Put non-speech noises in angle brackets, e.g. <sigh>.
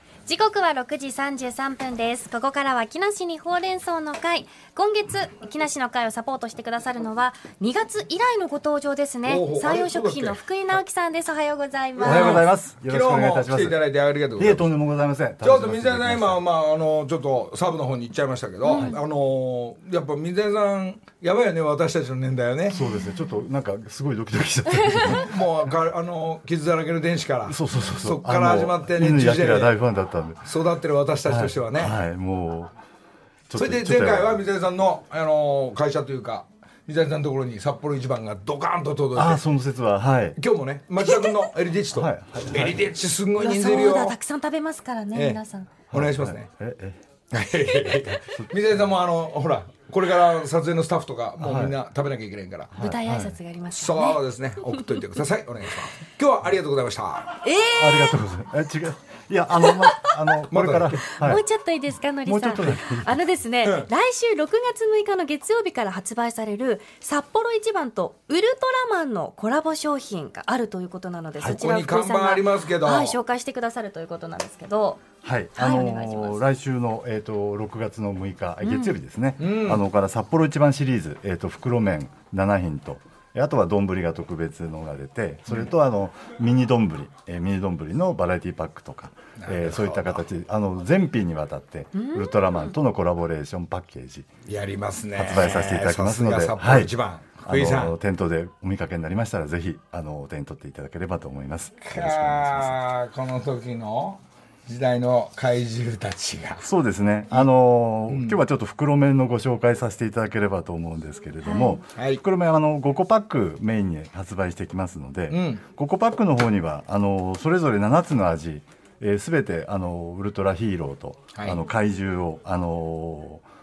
時刻は6時33分です。ここからは木梨にほうれん草の会。今月、木梨の会をサポートしてくださるのは、2月以来のご登場ですねおうおう。山陽食品の福井直樹さんです。おはようございます。おはようございます。よ昨ろしくお日願いいもたし来まてす。いただいてありがとうごいざいえ、ます。とんでもございません。ちょっと水谷さん、楽しませていただきま今、まあ、あの、ちょっとサブの方に行っちゃいましたけど、あの、やっぱ水谷さん、やばいよね、私たちの年代はねした。そうですね。ちょっとなんかすごいドキドキしちゃって。 <laughs> もう、かあの、傷だらけの電子から、そうそうそうう。そっから始まって、ね。ね、犬中や時きら代大でファンだったんで。育ってる私たちとしてはね。はい、もう。それで前回は水谷さんの、あの、会社というか、水谷さんのところに札幌一番がドカーンと届いあてあ、。その説は、はい。今日もね町田君 <laughs> の LDH と、はい LDH すごいい人や数いるそうよだ、たくさん食べますからね、ええ皆さん。お願いしますねえ、え、水谷さんもあのほらこれから撮影のスタッフとかもうみんな食べなきゃいけないから、舞台挨拶がありますからね。そうですね送っといてくださいお願いします今日はありがとうございましたありがとうございます。え、違う。いや、あの、ま、あの、 <laughs> これから。もはうい。ちょっといいですか、のりもうちさょっんとだ。あのですね、来週6月6日の月曜日から発売される札幌一番とウルトラマンのコラボ商品があるということなので、そちらここに福井さん看板がありますけどはい、紹介してくださるということなんですけど、はい、はあいお願いしまのすー来週のえっ、と6月の6日、月曜日ですね。あのから札幌一番シリーズえっ、と袋麺7品と。えであとは丼が特別のが出てそれとあのミニ丼、えーミニ丼のバラエティパックとか、えーそういった形であの全品にわたってウルトラマンとのコラボレーションパッケージやりますね発売させていただきますので、さすが札幌一番、は福い、井さあんの店頭でお見かけになりましたらぜひあのお手に取っていただければと思いますよろしくお願いしますあーこの時の時代の怪獣たちがそうですねあのー今日はちょっと袋麺のご紹介させていただければと思うんですけれども、はいはい袋麺あの5個パックメインに発売してきますので、ん5個パックの方にはあのーそれぞれ7つの味えー、全てあのーウルトラヒーローと、はいあの怪獣をあのー